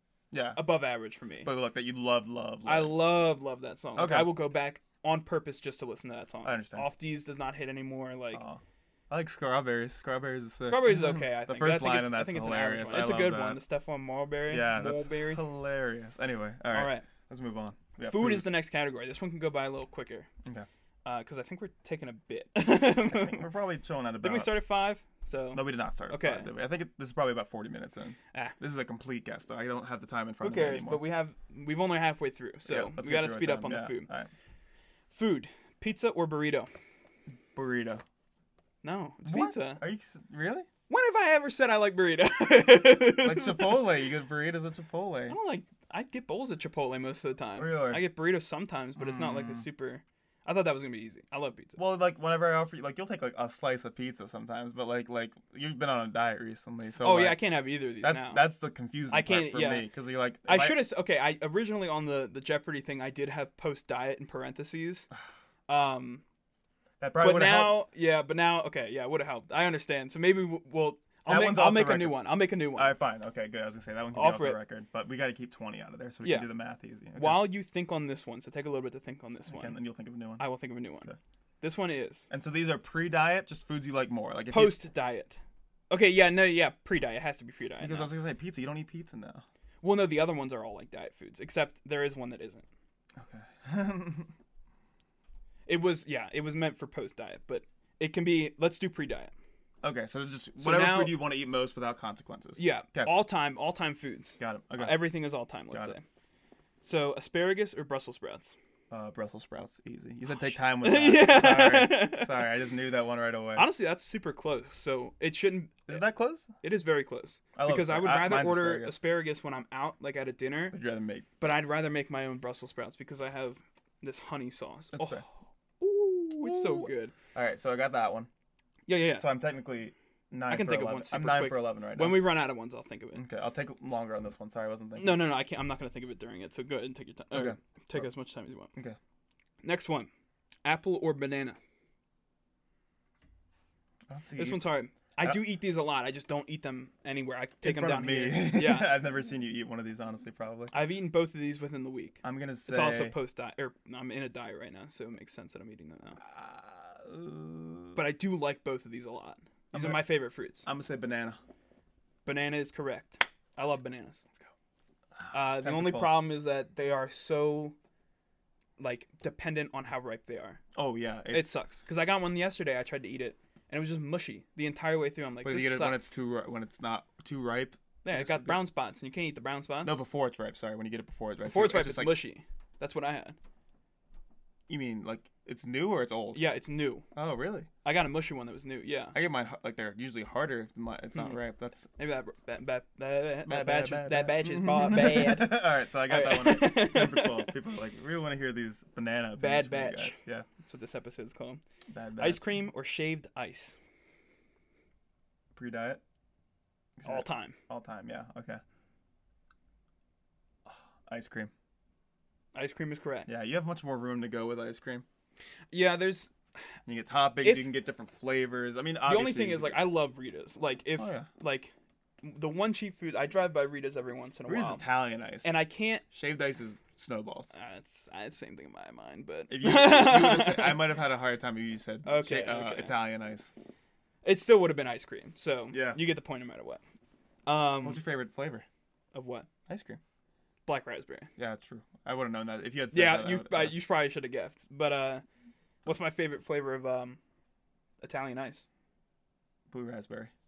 Yeah. above average for me. But look, that you love, love, I love. love love that song. Like, Okay. I will go back on purpose just to listen to that song. I understand. Off D's does not hit anymore like Aw. uh, I like strawberries. Strawberries is sick. Strawberry's okay, I think. Mm-hmm. the I first think line it's- in I that's think it's an average hilarious. one. It's I a love good that. one. The stuff on Mulberry. Yeah, that's Mulberry. hilarious. Anyway, all right, All right. let's move on. Yeah, food, is the next category. This one can go by a little quicker. Okay. Because I think we're taking a bit. I think we're probably chilling at about. Didn't we start at five? So No, we did not start. at Okay. five, did we? I think it, this is probably about 40 minutes in. Ah. This is a complete guess, though. I don't have the time in who front of me cares? anymore. But we have we've only halfway through, so Yeah, let's we got get to through it speed up on then. Yeah, the food. All right. Food, pizza or burrito? Burrito. No, it's What? pizza. Are you s- really? When have I ever said I like burritos? Like Chipotle. You get burritos at Chipotle. I don't like. I get bowls at Chipotle most of the time. Really? I get burritos sometimes, but it's not like a Mm. super. I thought that was gonna be easy. I love pizza. Well, like whenever I offer you, like you'll take like a slice of pizza sometimes, but like like you've been on a diet recently, so oh like, yeah, I can't have either of these that's now. that's the confusing I part can't- for yeah. me because you're like if I should have. Okay, I originally on the the Jeopardy thing, I did have post diet in parentheses. Um, that but probably would have now, helped. yeah, but now, okay, yeah, would have helped. I understand. So maybe we'll. we'll I'll That make, one's I'll off the make a new record. one. I'll make a new one. All right, fine, okay, good. I was gonna say that one can Off be off it. the record, but we got to keep twenty out of there so we Yeah. can do the math easy. Okay. While you think on this one, so take a little bit to think on this okay, and one. then you'll think of a new one. I will think of a new one. Okay. This one is and so these are pre-diet, just foods you like more, like if you- post diet. Okay, yeah, no, yeah, pre diet. It has to be pre diet. because I was gonna say pizza, you don't eat pizza now. Well, no, the other ones are all like diet foods, except there is one that isn't. Okay. It was, yeah, it was meant for post diet, but it can be, let's do pre diet. okay, so it's just whatever now- food you want to eat most without consequences. Yeah, Okay. all time, all time foods. Got it. Uh, Okay. Everything is all time, let's Got say. it. So asparagus or Brussels sprouts? Uh, Brussels sprouts, easy. You said take time with that. Sorry. yeah. Sorry, I just knew that one right away. Honestly, that's super close. So it shouldn't. Is that close? It is very close I love because I aspar- would I- rather mine's order asparagus. asparagus. when I'm out, like at a dinner, Would you rather make? but I'd rather make my own Brussels sprouts because I have this honey sauce. That's oh, fair. Ooh, it's so Ooh. good. All right, so I got that one. Yeah, yeah. yeah. So I'm technically nine. can for think of 11. one I'm super nine quick. for eleven right when now. we run out of ones, I'll think of it. Okay, I'll take longer on this one. Sorry, I wasn't thinking. No, no, no. I can't. I'm not gonna think of it during it. So go ahead and take your time. or Okay. Take as much time as you want. Okay. Next one, apple or banana. I don't see This you- one's hard. I Uh, do eat these a lot. I just don't eat them anywhere. I in take them front down of me. here. Yeah, I've never seen you eat one of these. Honestly, probably. I've eaten both of these within the week. I'm gonna say. It's also post diet, or I'm in a diet right now, so it makes sense that I'm eating them now. uh, But I do like both of these a lot. These I'm are a- my favorite fruits. I'm gonna say banana. Banana is correct. I love bananas. Let's go. Uh, the Time for only twelve. problem is that they are so, like, dependent on how ripe they are. Oh yeah. It It's, sucks. Cause I got one yesterday. I tried to eat it, and it was just mushy the entire way through. I'm like, but this you get it sucks. when it's too ri- when it's not too ripe. yeah, it got brown spots, and you can't eat the brown spots. No, before it's ripe. Sorry, when you get it before it's ripe. before it's too, ripe, it's, just like mushy. That's what I had. you mean like it's new or it's old. Yeah, it's new. Oh really? I got a mushy one that was new. Yeah, I get mine h- like they're usually harder if my, it's Mm-hmm. not ripe. That's maybe that that that, that, Bad, that bad, batch bad, that bad. batch is bad. bad. All right, so I got All that one. right. right. Ten for twelve. People are like really want to hear these banana. Bad opinions from you batch. guys. Yeah, That's what this episode's called. bad batch. Ice cream or shaved ice? pre diet. All time. All time. Yeah. Okay. Ice cream. Ice cream is correct. Yeah, you have much more room to go with ice cream. Yeah, there's You get toppings. If- you can get different flavors. I mean, the obviously, only thing you is can like I love Rita's. Like if Oh, yeah. like the one cheap food I drive by Rita's every once in a get- Reese's while, Italian ice, and I can't. shaved ice is snowballs. Uh, it's uh, it's the same thing in my mind, but If you, if you would've said, I might have had a hard time if you said Okay, sha- uh, okay. Italian ice. It still would have been ice cream. So Yeah. you get the point no matter what. Um, What's your favorite flavor? of what? Ice cream. Black raspberry. Yeah, that's true. I would have known that if you had. Said yeah, that, I you would've- uh, yeah. you probably should have guessed. But uh, what's my favorite flavor of um, Italian ice? blue raspberry.